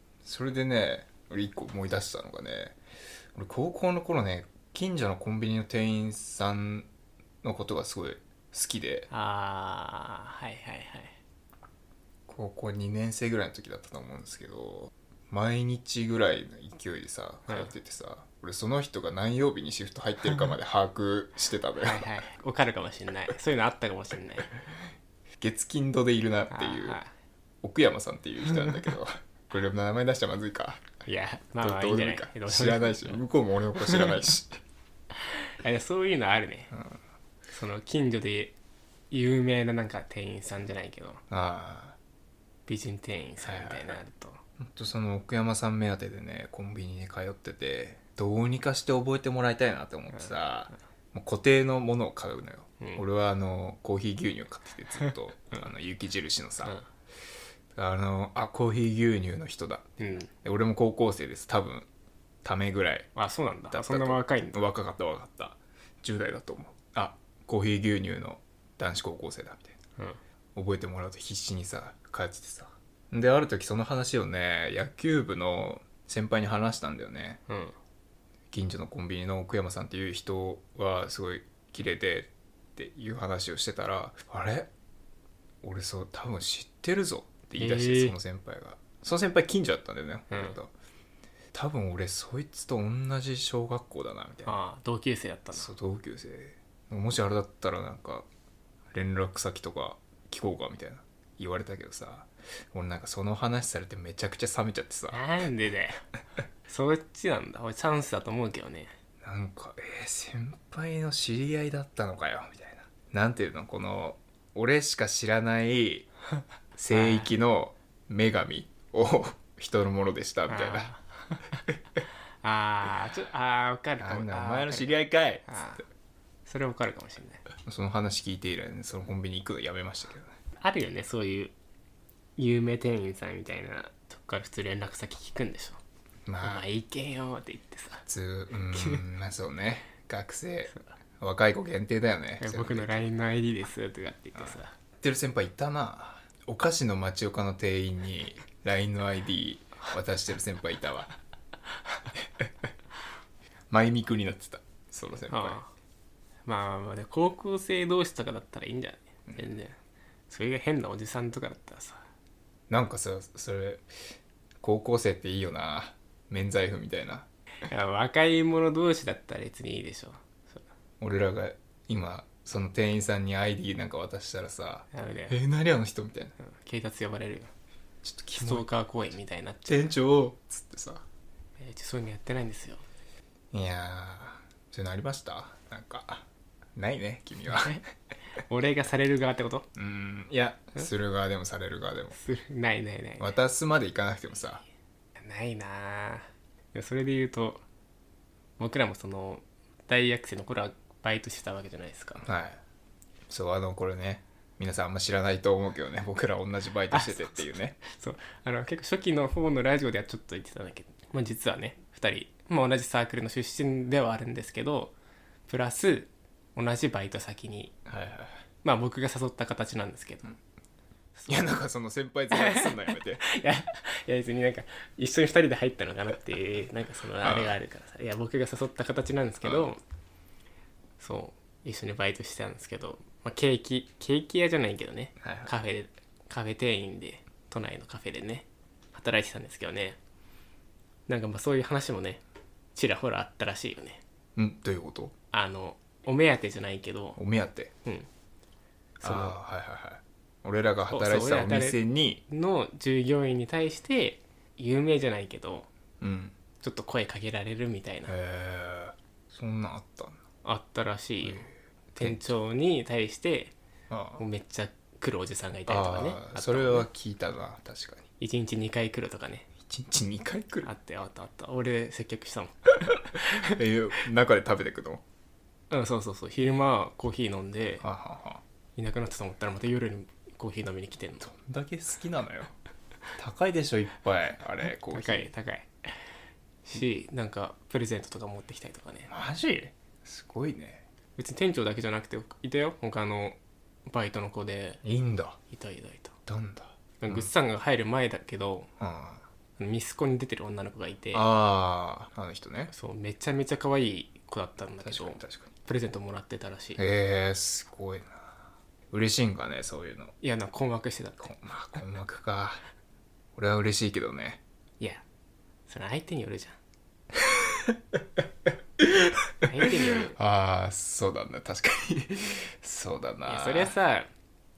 それでね俺一個思い出したのがね俺高校の頃ね近所のコンビニの店員さんのことがすごい好きであーはいはいはい高校2年生ぐらいの時だったと思うんですけど毎日ぐらいの勢いでさ通うんっててさ、俺その人が何曜日にシフト入ってるかまで把握してたのよはいはい分かるかもしれないそういうのあったかもしれない月金土でいるなっあていうーは奥山さんっていう人なんだけどこれ名前出したらまずいかいいやまあまあいどいんうじでもゃないいいかいや知らないし向こうも俺のこと知らない しいやそういうのあるね、その近所で有名ななんか店員さんじゃないけどああ美人店員さんみたいになると、ほんとその奥山さん目当てでねコンビニに通っててどうにかして覚えてもらいたいなと思ってさ、もう固定のものを買うのよ、うん俺はあのコーヒー牛乳を買っててずっと、あの雪印のさ、あのあコーヒー牛乳の人だうん、で俺も高校生です多分ためぐらいあそうなんだだったとそんな若いんだ若かった若かった10代だと思うあコーヒー牛乳の男子高校生だみたいうんな覚えてもらうと必死にさ帰っててさである時その話をね野球部の先輩に話したんだよねうん近所のコンビニの奥山さんっていう人はすごい綺麗でっていう話をしてたら「あれ俺そう多分知ってるぞ」って言い出して、えーその先輩がその先輩近所だったんだよね、うん俺と多分俺そいつと同じ小学校だなみたいなああ同級生だったんだそう同級生もしあれだったらなんか連絡先とか聞こうかみたいな言われたけどさ俺なんかその話されてめちゃくちゃ冷めちゃってさなんで だよそっちなんだ俺チャンスだと思うけどねなんか「えー先輩の知り合いだったのかよ」みたいななんていうのこの俺しか知ら ない聖域の女神を 人のものでしたみたいなあーあーちょあーわか「るかあもんなお前の知りり合いかい!」あーそれはわかるかもしれないその話聞いて以来ねそのコンビニ行くのやめましたけどねあるよねそういう有名店員さんみたいなとこから普通連絡先聞くんでしょ「おまあ前行けよ」って言ってさつうー んまあそうね学生若い子限定だよね「僕の LINE の ID です」とかって言って知さってる先輩いたなお菓子の町岡の店員に LINE の ID 渡してる先輩いた わ前ミクになってたその先輩ああまあまあまあで高校生同士とかだったらいいんじゃない全然それが変なおじさんとかだったらさなんかさそれ高校生っていいよな免罪符みたいないや若い者同士だったら別にいいでしょそう俺らが今その店員さんに ID なんか渡したらさダメ「だよ、え何あの人」みたいなうん警察呼ばれるよちょっとキストーカー行為みたいになっちゃ店長っつってさう、えーうちそういうのやってないんですよいやーそういうのありましたなんかないね君は俺がされる側ってことうーんいやする側でもされる側でもするないないない渡すまでいかなくてもさないなあでもそれで言うと僕らもその大学生の頃はバイトしてたわけじゃないですかはいそうあのこれね皆さんあんま知らないと思うけどね僕ら同じバイトしててっていうねそうあの結構初期の方のラジオではちょっと言ってたんだけど、まあ、実はね2人、まあ、同じサークルの出身ではあるんですけどプラス同じバイト先にはいはいまあ僕が誘った形なんですけど、いやなんかその先輩ずらすんのや めていやいや別になんか一緒に2人で入ったのかなっていうなんかそのあれがあるからさいや僕が誘った形なんですけうんどそう一緒にバイトしてたんですけど、まあ、ケーキケーキ屋じゃないけどねはいはいカフェでカフェ店員で都内のカフェでね働いてたんですけどねなんかまあそういう話もねちらほらあったらしいよねうんどういうことあのお目当てじゃないけどお目当てうんあそあのはいはいはい俺らが働いてたお店にの従業員に対して有名じゃないけどうんちょっと声かけられるみたいへなえそんなんあったんだあったらしいよ店長に対してああもうめっちゃ来るおじさんがいたりとかねあああそれは聞いたな確かに1日2回来るとかね1日2回来るあったよあったあった俺接客したもんえ中で食べて くのはうんそうそうそう昼間コーヒー飲んであはあはあいなくなったと思ったらまた夜にコーヒー飲みに来てんのどんだけ好きなのよ高いでしょいっぱいあ れコーヒ高ーい高いしなんかプレゼントとか持ってきたりとかねマジすごいね別に店長だけじゃなくていたよ他のバイトの子でいいんだいたいたいたなんだグッズさんが入る前だけど、あミスコンに出てる女の子がいてあーあの人ねそうめちゃめちゃ可愛い子だったんだけ確かどに確かにプレゼントもらってたらしいへえー、すごいな嬉しいんかねそういうのいやなんか困惑してたってこ まあ困惑か俺は嬉しいけどねいやそれ相手によ るじゃん相手によるああそうだね確かに そうだいなやそりゃさ